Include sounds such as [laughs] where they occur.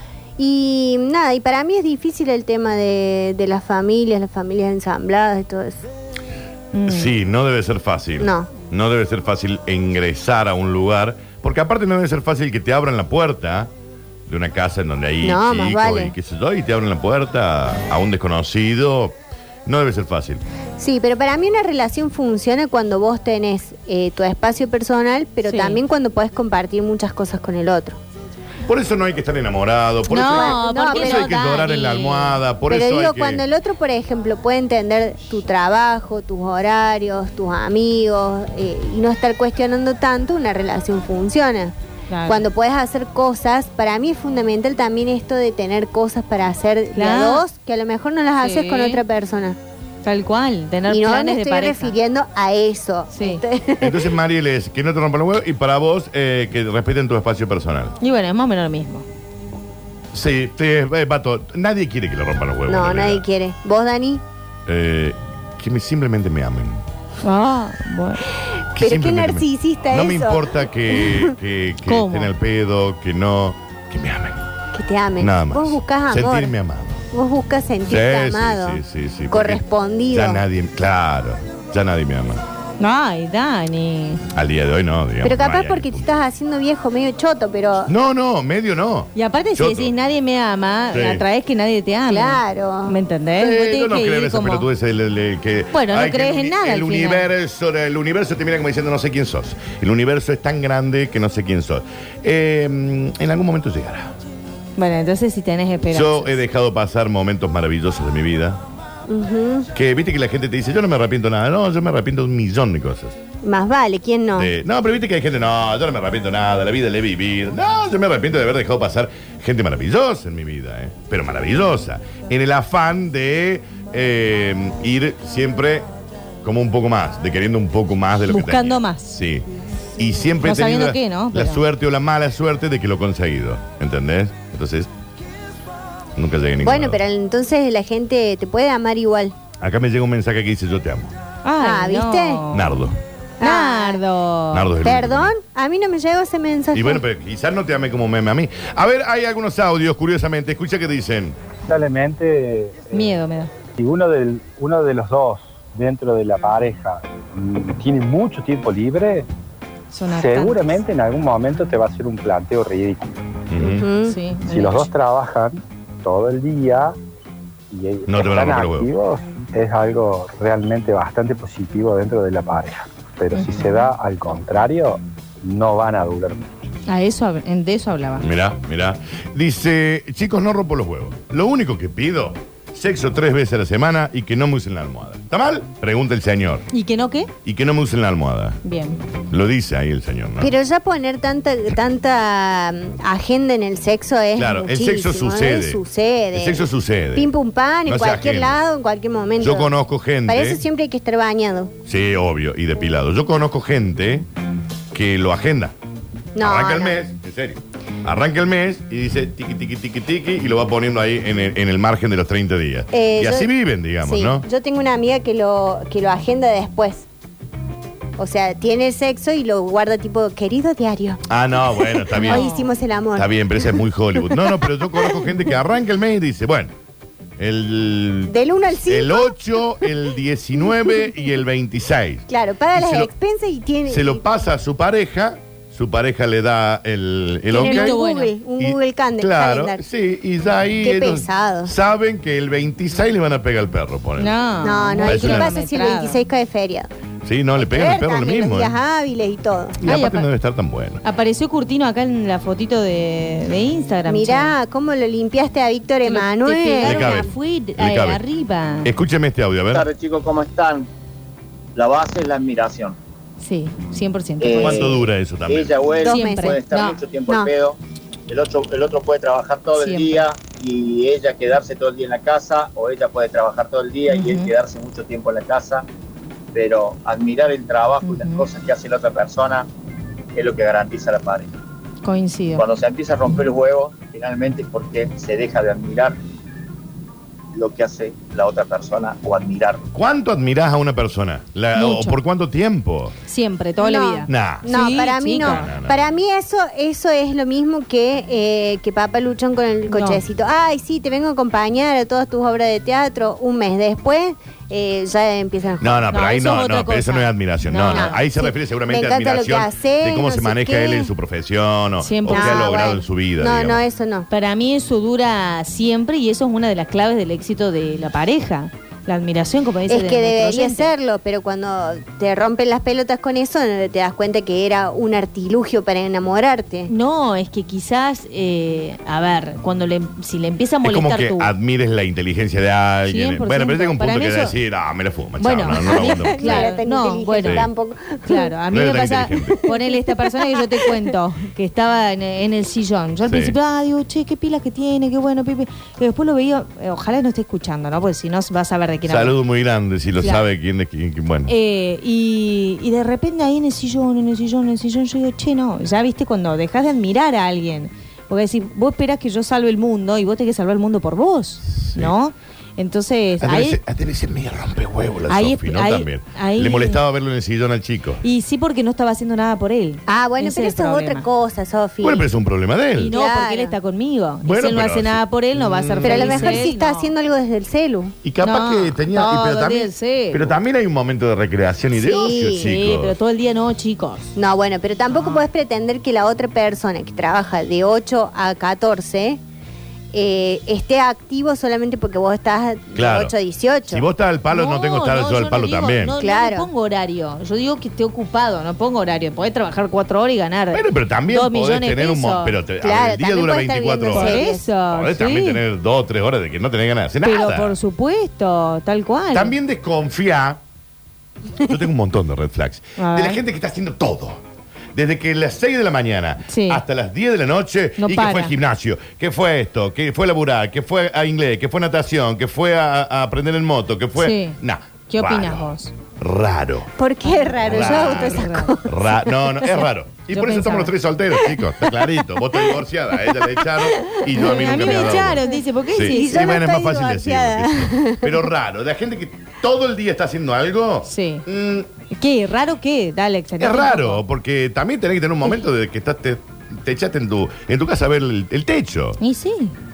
Y nada, y para mí es difícil el tema de, de las familias, las familias ensambladas y todo eso. Sí, no debe ser fácil. Mm. No. No debe ser fácil ingresar a un lugar, porque aparte no debe ser fácil que te abran la puerta de una casa en donde hay No, más chicos vale. y qué sé yo, y te abren la puerta a un desconocido. No debe ser fácil. Sí, pero para mí una relación funciona cuando vos tenés eh, tu espacio personal, pero Sí. también cuando podés compartir muchas cosas con el otro. Por eso no hay que estar enamorado, por No, eso, por porque eso hay que no, llorar en la Dani. almohada, por pero eso digo, hay que... cuando el otro, por ejemplo, puede entender tu trabajo, tus horarios, tus amigos, eh, y no estar cuestionando tanto, una relación funciona. Claro. Cuando puedes hacer cosas, para mí es fundamental también esto de tener cosas para hacer de a Claro. dos, que a lo mejor no las Sí. haces con otra persona. Tal cual, tener Y no me planes de estoy pareja. refiriendo a eso. Sí. [laughs] Este- [laughs] Entonces Mariel es que no te rompan los huevos y para vos eh, que respeten tu espacio personal. Y bueno, es más o menos lo mismo. Sí, te, eh, Pato, nadie quiere que le rompan los huevos. No, en nadie realidad. quiere. ¿Vos, Dani? Eh, que me- simplemente me amen. Ah, bueno. Pero qué simplemente me- narcisista No me eso. importa [laughs] que, que, que ¿Cómo? estén al pedo, que no, que me amen. Que te amen. Nada más. Vos buscás amor. Sentirme amado. Vos buscas sentirte amado. sí, sí, sí, porque correspondido. Ya nadie, claro, ya nadie me ama. Ay, Dani. Al día de hoy no, digamos. Pero no capaz hay porque te alguien. estás haciendo viejo, medio choto, pero. No, no, medio no. Y aparte, si Choto. decís nadie me ama, Sí. atraes que nadie te ama. Claro. ¿Me Eh, entendés? Vos tenés yo no que creo en ir esa como- pelotudez, el- el- el que- Bueno, no ay, que crees el en uni- nada El al final. universo, el universo te mira como diciendo no sé quién sos. El universo es tan grande que no sé quién sos. Eh, en algún momento llegará. Bueno, entonces si tenés esperanza. Yo he dejado pasar momentos maravillosos de mi vida. Que viste que la gente te dice, yo no me arrepiento de nada. No, yo me arrepiento de un millón de cosas. Más vale, ¿quién no? De- no, pero viste que hay gente, no, yo no me arrepiento de nada, la vida la he vivido. No, yo me arrepiento de haber dejado pasar gente maravillosa en mi vida, ¿eh? pero maravillosa. En el afán de eh, ir siempre como un poco más, de queriendo un poco más de lo que Buscando tenía. más. Sí. Y siempre he No tenido sabiendo la, qué, ¿no? la Pero- suerte o la mala suerte de que lo he conseguido, ¿entendés? Entonces, nunca llegué a ningún bueno, lado. pero entonces la gente te puede amar igual. Acá me llega un mensaje que dice, yo te amo. Ay, Ah, no. ¿viste? Nardo. Nardo. Nardo es el único. ¿Perdón? A mí no me llegó ese mensaje. Y bueno, pero quizás no te ame como meme a mí. A ver, hay algunos audios, curiosamente. Escucha que dicen. Lamentablemente, eh, Miedo me da. si uno, del, uno de los dos dentro de la pareja mm, tiene mucho tiempo libre, Son hartantes. seguramente en algún momento te va a hacer un planteo ridículo. Ujú. Sí, Si los dos trabajan todo el día, y ellos No te van a están romper los activos, es algo realmente bastante positivo dentro de la pareja. Pero si se da al contrario, no van a durar mucho. A eso, hab- en- de eso hablaba. Mirá, mirá. Dice, chicos, no rompo los huevos. Lo único que pido, sexo tres veces a la semana y que no me usen la almohada. ¿Está mal? Pregunta el señor. ¿Y que no qué? Y que no me usen la almohada. Bien. Lo dice ahí el señor, ¿no? Pero ya poner tanta tanta mm, agenda en el sexo es claro, el muchísimo, sexo ¿eh? sucede. Sucede. El sexo sucede. Pim pum pan, en No se cualquier agenda. lado, en cualquier momento. Yo conozco gente. Para eso siempre hay que estar bañado. Sí, obvio, y depilado. Yo conozco gente que lo agenda. No, Arranca el no. mes, en serio. Arranca el mes y dice tiqui, tiqui, tiqui, tiqui y lo va poniendo ahí en el, en el margen de los 30 días. Eh, y yo- así viven, digamos, Sí, ¿no? Yo tengo una amiga que lo, que lo agenda después. O sea, tiene sexo y lo guarda tipo querido diario. Ah, no, bueno, está bien. Hoy hicimos el amor. Está bien, pero esa es muy Hollywood. No, no, pero yo conozco gente que arranca el mes y dice, bueno, el, Del 1 al 5. el 8, el 19 y el 26. Claro, Y paga las se lo- expensas y tiene. Se lo pasa a su pareja, su pareja le da el, el ok. Tiene un Qué Google, bueno. un Y- Google Cand- Claro, Calendar. sí, y ya ahí Qué ellos pesado. saben que el 26 le van a pegar al perro, por No. No, no, ¿y Parece qué una- pasa si el 26 cae feriado? Sí, no, le pegan al perro lo También mismo. Los días eh. hábiles y todo. Y Ay, aparte apa- no debe estar tan bueno. Apareció Curtino acá en la fotito de, de Instagram. Mirá cómo lo limpiaste a Víctor che. Te lo- Te Le cabe, pegaron Emanuel. afuera, le eh, cabe. arriba. Escúcheme este audio, a ver. Buenas tardes, chicos, ¿cómo están? La base es la admiración. Sí, 100%. Eh, ¿Cuánto dura eso también? Ella o él Dos puede meses. estar No, mucho tiempo no. al pedo. El otro, el otro puede trabajar todo Siempre. el día y ella quedarse todo el día en la casa, o ella puede trabajar todo el día y él Ujú. quedarse mucho tiempo en la casa. Pero admirar el trabajo y las Ujú. cosas que hace la otra persona es lo que garantiza la pareja. Coincido. Cuando se empieza a romper el huevo, finalmente es porque se deja de admirar lo que hace la otra persona o admirar. ¿Cuánto admirás a una persona? La- ¿O Mucho. por cuánto tiempo? Siempre, toda No. la vida. Nah. No, Sí, para mí chica. no. No, no, no. Para mí eso eso es lo mismo que, eh, que Papá Luchón con el cochecito. Ay, sí, te vengo a acompañar a todas tus obras de teatro. Un mes después eh, ya empiezan. No, no, pero No, ahí eso es no, otra no, pero eso no es cosa. admiración. No, no, No. ahí se Sí. refiere seguramente Me a encanta lo que admiración hace, de cómo no se sé maneja qué. él en su profesión o, o qué Siempre. ha logrado No, Ah, bueno. en su vida. No, digamos. no, eso no. Para mí eso dura siempre y eso es una de las claves del éxito de la pareja. La admiración, como dice Es de que nuestro debería oyente. serlo, pero cuando te rompen las pelotas con eso, te das cuenta que era un artilugio para enamorarte. No, es que quizás, eh, a ver, cuando le, si le empieza a Es como molestar que tu... admires la inteligencia de alguien. 100%. Bueno, pero llega un Para punto mí que eso- decir, ah, me la fuma, Bueno, chao, no, no la [laughs] aguanto más". Claro, tan no, inteligente bueno. tampoco. Claro, a mí No era me tan pasa, inteligente. [laughs] ponele esta persona que yo te cuento, que estaba en, en el sillón. Yo al Sí. principio, ah, digo, che, qué pilas que tiene, qué bueno, pipi. Y después lo veía, eh, ojalá no esté escuchando, ¿no? Porque si no, vas a ver de quién hablo. Saludo muy grande, si lo Claro. sabe quién es quién. quién- Bueno, Eh, y, y de repente ahí en el sillón, en el sillón, en el sillón, yo digo, che, no, ya viste cuando dejas de admirar a alguien. Porque decís, vos esperás que yo salve el mundo y vos tenés que salvar el mundo por vos, ¿no? Entonces, Ah, debe, ahí, ser, ah, debe ser medio rompehuevo la Ahí- Sofi, ¿no? ahí- También. ahí- Le molestaba verlo en el sillón al chico. y sí porque no estaba haciendo nada por él. Ah, bueno, Ese pero el eso es otra problema. cosa, Sofi. Bueno, pero es un problema de Y él. no, Claro. porque él está conmigo. Y Bueno, si él no pero hace sí. nada por él, no va a ser Pero a lo feliz mejor él, sí está no. haciendo algo desde el celu. Y capaz No, que tenía. y todo pero, también, el celu. pero también hay un momento de recreación y de Sí, ocio, chicos. Sí, pero todo el día no, chicos. No, bueno, pero tampoco puedes pretender que la otra persona que trabaja de 8 a 14 eh, esté activo solamente porque vos estás de Claro. 8 a 18. Si vos estás al palo, no, tengo que estar no, yo al no palo digo- también. No, no Claro. le pongo horario. Yo digo que esté ocupado, no pongo horario. Podés trabajar cuatro horas y ganar. Bueno, pero también dos podés millones de tener un pesos. mo- Pero te- a ver, Claro, el día también dura podés estar 24 viendo horas. Por eso, Podés también sí. tener 2 o 3 horas de que no tenés ganas de hacer Pero nada. por supuesto, tal cual. También desconfía. Yo tengo un montón de red flags. A De la ver. gente que está haciendo todo. Desde que las 6 de la mañana Sí. hasta las 10 de la noche No y que para. fue al gimnasio, que fue esto, que fue a laburar, que fue a inglés, que fue a natación, que fue a, a aprender en moto, que fue. Sí. Nah, ¿Qué raro. opinás vos? Raro. ¿Por qué es raro? Yo hago todas esas Raro. [laughs] cosas. Ra- no, no, es raro. Y Yo por eso estamos pensaba. los tres solteros, chicos. Está clarito. Vos estás divorciada, a ella la echaron y yo a mí nunca me, ha me dado. echaron, dice, ¿por qué Sí, decís? Y yo sí, no bueno, es más estoy fácil divorciada. decirlo. sí. Pero raro, la gente que todo el día está haciendo algo. Sí. mm, ¿Qué? ¿Raro qué? Dale, es excelente. raro, porque también tenés que tener un momento de que estás, te, te echaste en tu, en tu casa a ver el, el techo. Y sí, claro.